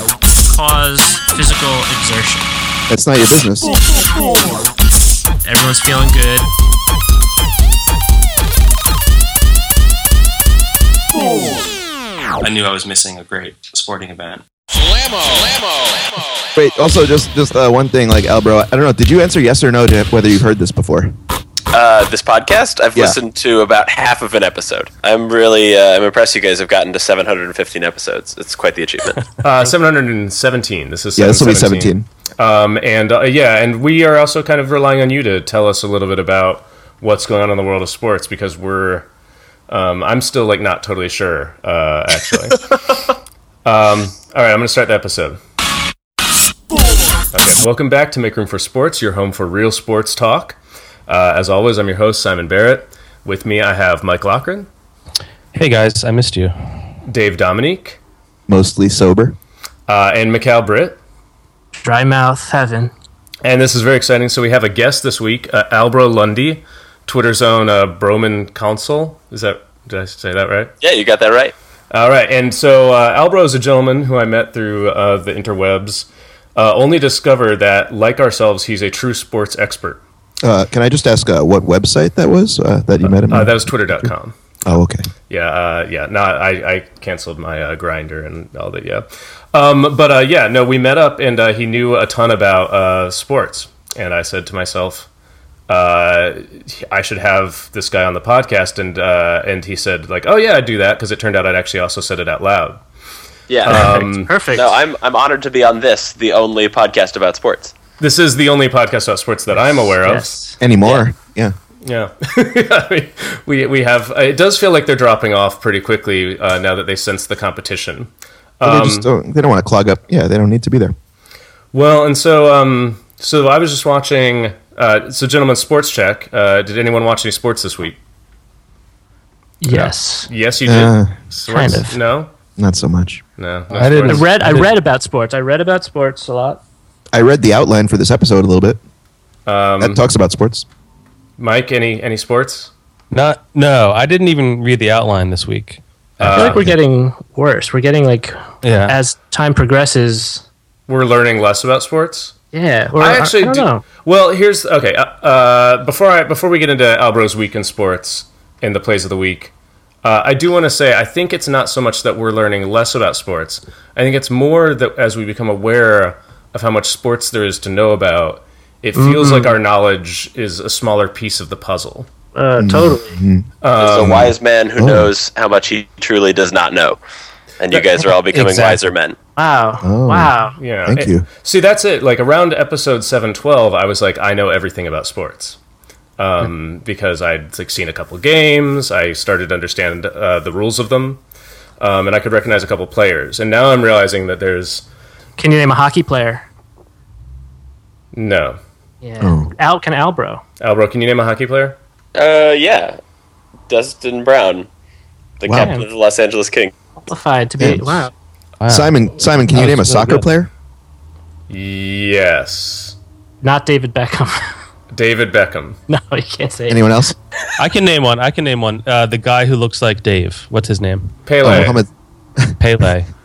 physical exertion. That's not your business. Everyone's feeling good. I knew I was missing a great sporting event. Wait, also just just uh, one thing, like Albro, I don't know. Did you answer yes or no to whether you've heard this before? Uh, this podcast, I've Yeah. listened to about half of an episode. I'm really, uh, I'm impressed. You guys have gotten to 715 episodes. It's quite the achievement. Uh, 717. This is Yeah, this will be 17. Um, and uh, yeah, and we are also kind of relying on you to tell us a little bit about what's going on in the world of sports because we're. Um, I'm still like not totally sure, uh, actually. um, all right, I'm gonna start the episode. Okay, welcome back to Make Room for Sports, your home for real sports talk. Uh, as always, I'm your host Simon Barrett. With me, I have Mike Lochran, Hey guys, I missed you. Dave Dominique, Mostly sober. uh, and Mikhail Britt. Dry mouth heaven. And this is very exciting. So we have a guest this week, uh, Albro Lundy, Twitter's own uh, Broman Council. Is that did I say that right? yeah, you got that right. All right. And so uh, Albro is a gentleman who I met through uh, the interwebs. Uh, only discover that, like ourselves, he's a true sports expert. Uh, can I just ask uh, what website that was uh, that you met him? Uh, on? that was Twitter.com. oh, okay. Yeah, uh, yeah. No, I, I canceled my uh, grinder and all that. Yeah, um, but uh, yeah, no, we met up and uh, he knew a ton about uh, sports, and I said to myself, uh, I should have this guy on the podcast, and uh, and he said like, oh yeah, I do that because it turned out I'd actually also said it out loud. Um, Yeah. Um, Perfect. no, I'm, I'm honored to be on this, the only podcast about sports. This is the only podcast about sports that I'm aware of. yes. Anymore? Yeah. Yeah, I mean, we we have. It does feel like they're dropping off pretty quickly uh, now that they sense the competition. Well, they just don't. They don't want to clog up. Yeah, they don't need to be there. Well, and so um, so I was just watching. Uh, so, gentlemen, sports check. Uh, did anyone watch any sports this week? Yes. Yes, you did. Uh, Sports? kind of. No, Not so much. no. no I didn't- sports. I read I read about sports. I read about sports a lot. I read the outline for this episode a little bit. Um, that talks about sports. Mike, any any sports? Not no, I didn't even read the outline this week. I feel like we're getting worse. We're getting like Yeah. as time progresses. We're learning less about sports. Yeah. Or, I actually don't do. know. Well, here's okay. Uh, uh, before I before we get into Albro's week in sports and the plays of the week, uh, I do want to say I think it's not so much that we're learning less about sports. I think it's more that as we become aware of how much sports there is to know about, it feels like our knowledge is a smaller piece of the puzzle. Uh, totally. Um, it's a wise man oh. who knows how much he truly does not know. And you guys are all becoming Exactly. wiser men. Wow. Wow. Yeah. Thank It- you. See, that's it. Like around episode seven twelve, I was like, I know everything about sports. Um, because I'd like seen a couple games, I started to understand uh, the rules of them, um, and I could recognize a couple players. And now I'm realizing that there's Can you name a hockey player? no Yeah. Al can Albro. Albro. Can you name a hockey player? Uh, yeah. Dustin Brown, the Wow. captain of the Los Angeles Kings. Qualified to be Yeah. wow. Wow. Simon, Simon, can you That name a was really soccer good. player? Yes, Not David Beckham. David Beckham. no, you can't say it. Anyone else? I can name one. I can name one. Uh, the guy who looks like Dave. What's his name? Pele. Oh, Mohammed, Pele.